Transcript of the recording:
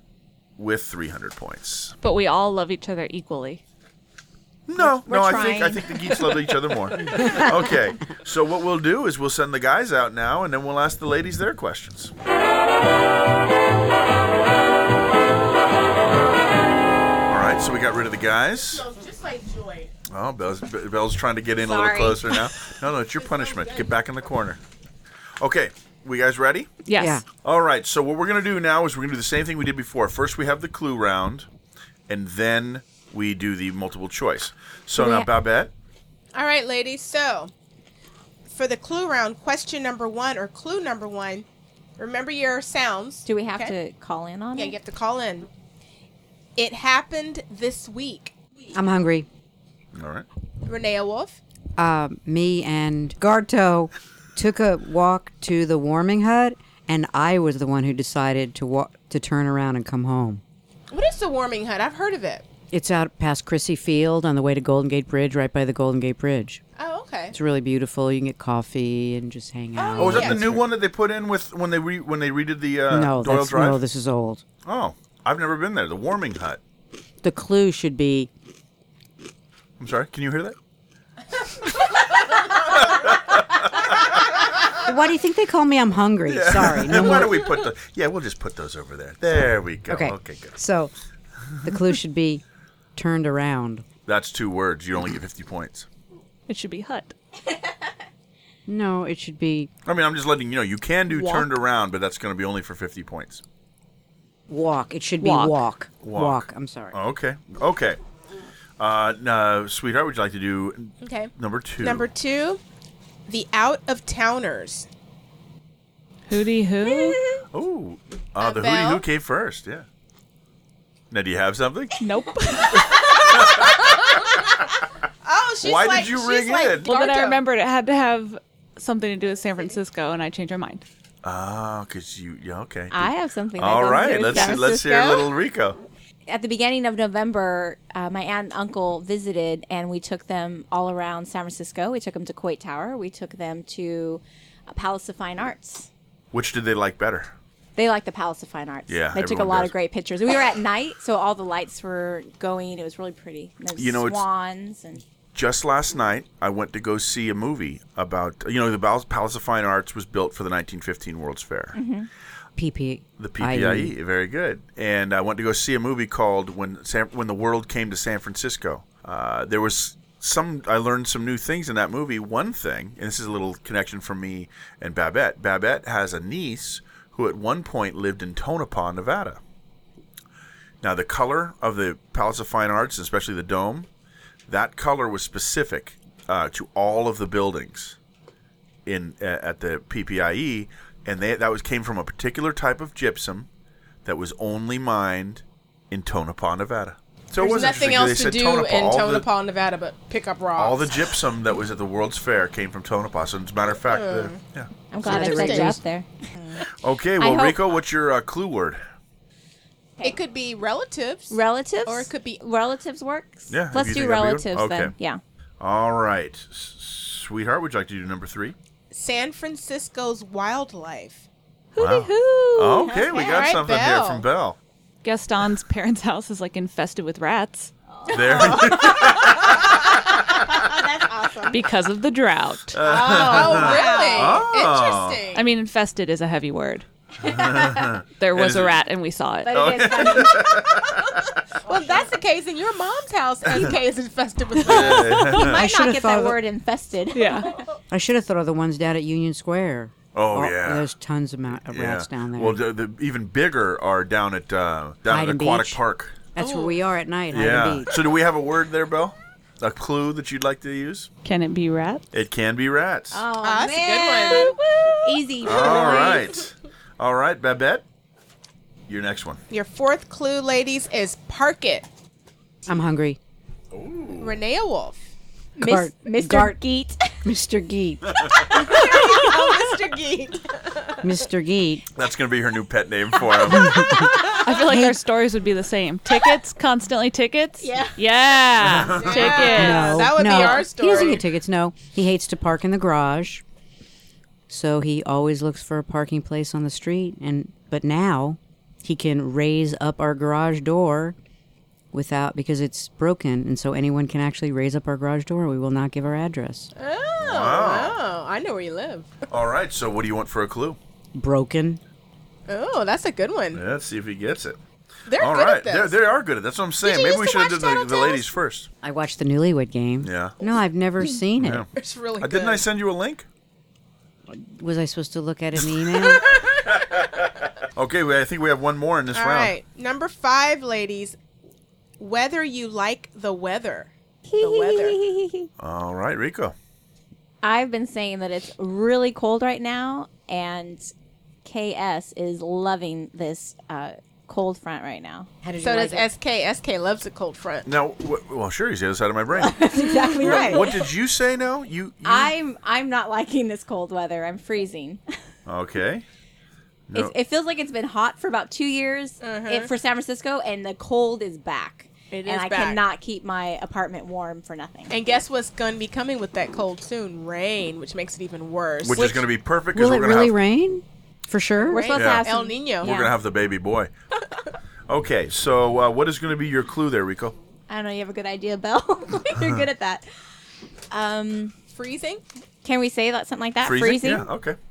with 300 points. But we all love each other equally. No, We're no, I think I trying. think the geeks love each other more. Okay, so what we'll do is we'll send the guys out now, and then we'll ask the ladies their questions. All right, so we got rid of the guys. Just like Joy. Oh, Bell's, Bell's trying to get in a Sorry. little closer now. No, no, it's your punishment. Get back in the corner. Okay, we guys ready? Yes. Yeah. All right, so what we're going to do now is we're going to do the same thing we did before. First, we have the clue round, and then we do the multiple choice. So now, Yeah. Babette, All right, ladies. So, for the clue round, question number one or clue number one, remember your sounds. do we have to call in on Yeah, it? you have to call in. It happened this week. I'm hungry. All right. Renea Wolf. Uh, me and Garto took a walk to the warming hut, and I was the one who decided to walk to turn around and come home. What is the warming hut? I've heard of it. It's out past Chrissy Field on the way to Golden Gate Bridge, right by the Golden Gate Bridge. Oh, okay. It's really beautiful. You can get coffee and just hang out. Oh, is that the new one that they put in with when they re, when they redid the uh, no, Doyle that's, Drive? no, this is old. Oh, I've never been there. The warming hut. The clue should be I'm sorry. Can you hear that? Why do you think they call me? I'm hungry. Sorry. No Why more. don't we put the? Yeah, we'll just put those over there. There we go. Okay. Okay. good. So, the clue should be turned around. That's two words. You only get 50 points. It should be hut. No, it should be I mean, I'm just letting you know you can do Walk. turned around, but that's going to be only for 50 points. walk. It should be Walk. walk. Walk. Walk. I'm sorry. Okay. Okay. Uh, now, sweetheart, would you like to do Okay. number two? Number two, the out of towners. Hootie hoo. Oh, uh, the Bell? hootie who came first? Yeah. Now, do you have something? Nope. Oh, she's Why like, did you she's ring like, in? Well, then I Garto. remembered it had to have something to do with San Francisco, and I changed my mind. Ah, because you. Yeah. Okay. I have something. that All goes right, with let's San let's hear Francisco. little Rico. at the beginning of November, uh, my aunt and uncle visited, and we took them all around San Francisco. We took them to Coit Tower. We took them to uh, Palace of Fine Arts. Which did they like better? They liked the Palace of Fine Arts. Yeah, they took a everyone lot does. of great pictures. We were at night, so all the lights were going. It was really pretty. And there was You know, it's- swans and Just last night, I went to go see a movie about you know the Pal- Palace of Fine Arts was built for the 1915 World's Fair. Mm-hmm. PP. The PPIE, E. very good. And I went to go see a movie called "When San, When the World Came to San Francisco." Uh, there was some. I learned some new things in that movie. One thing, and this is a little connection from me and Babette. Babette has a niece who, at one point, lived in Tonopah, Nevada. Now, the color of the Palace of Fine Arts, especially the dome, that color was specific uh, to all of the buildings in uh, at the PPIE, E, and they, that was came from a particular type of gypsum that was only mined in Tonopah, Nevada. So it There's wasn't just- nothing they else to said do Tonopah. in all the- Tonopah, Nevada, but pick up rocks. all the gypsum that was at the World's Fair came from Tonopah. So, as a matter of fact, the, Hmm. yeah. I'm glad I picked you up there. Okay, I well, hope- Rico, what's your uh, clue word? It could be relatives. Relatives, Or it could be relatives works. Yeah. if let's you do think that'd be good. relatives then. Okay. Yeah. All right, S- sweetheart, would you like to do number three? San Francisco's wildlife. Wow. hoo. Okay, we Okay. got All right, something here Belle. from Belle. Gaston's parents' house is like infested with rats. There. Because of the drought. Oh, really? Oh. Interesting. I mean, infested is a heavy word. there was Is a it- rat and we saw it. Oh. But it is Well, if that's the case in your mom's house, SK is infested with rats. Yeah. You I might should've not get thought that of it. word infested. Yeah. I should have thought of the ones down at Union Square. Oh, yeah. There's tons of, mou- of rats down there. Well, the, the even bigger are down at uh, down Hyden at Aquatic Beach. Park. That's where we are at night. Hyden Oh. yeah. Beach. So, do we have a word there, Belle? A clue that you'd like to use? Can it be rat? It can be rats. Oh, Ah, that's a good man. Easy. All right. All right, Babette. Your next one. Your fourth clue, ladies, is park it. I'm hungry. Renea Wolf. Gart- Miss- Mr. Gart- Geet. Mr. Geet. oh, Mr. Geet. Mr. Geet. That's going to be her new pet name for him. I feel like our stories would be the same. Tickets, constantly tickets. Yeah. Yeah. Yeah. Tickets. No, no. He doesn't get tickets. No, he hates to park in the garage, so he always looks for a parking place on the street. And but now he can raise up our garage door without because it's broken, and so anyone can actually raise up our garage door. We will not give our address. Oh, Wow. wow. I know where you live. All right. So, what do you want for a clue? Broken. Oh, that's a good one. Let's see if he gets it. They're All good at right. this. They're- They are good at That's what I'm saying. you Maybe used we to should have watch done the, the Tattletales? ladies first. I watched the Newlywed Game. Yeah. No, I've never seen it. Yeah. It's really Uh, Didn't I send you a link? Was I supposed to look at an email? Okay, we- I think we have one more in this All round. right. Number five, ladies. Whether you like the weather. The weather. All right, Rico. I've been saying that it's really cold right now, and KS is loving this uh, cold front right now. How So does SK. SK loves the cold front. Now, wh- well, sure, he's the other side of my brain. That's exactly Now, right. What did you say? Now you. I'm I'm not liking this cold weather. I'm freezing. Okay. It's, it feels like it's been hot for about two years it, for San Francisco, and the cold is back. Mm-hmm. It and is I back. cannot keep my apartment warm for nothing. And guess what's going to be coming with that cold soon? Rain, which makes it even worse. Which, is going to be perfect because will we're it going to really have rain? For sure. We're supposed to Yeah. have El some- Nino. we're going to have the baby boy. okay, so uh, what is going to be your clue there, Rico? I don't know. You have a good idea, Belle. You're good at that. Um, freezing. Can we say that something like that? Freezing? Yeah. Okay.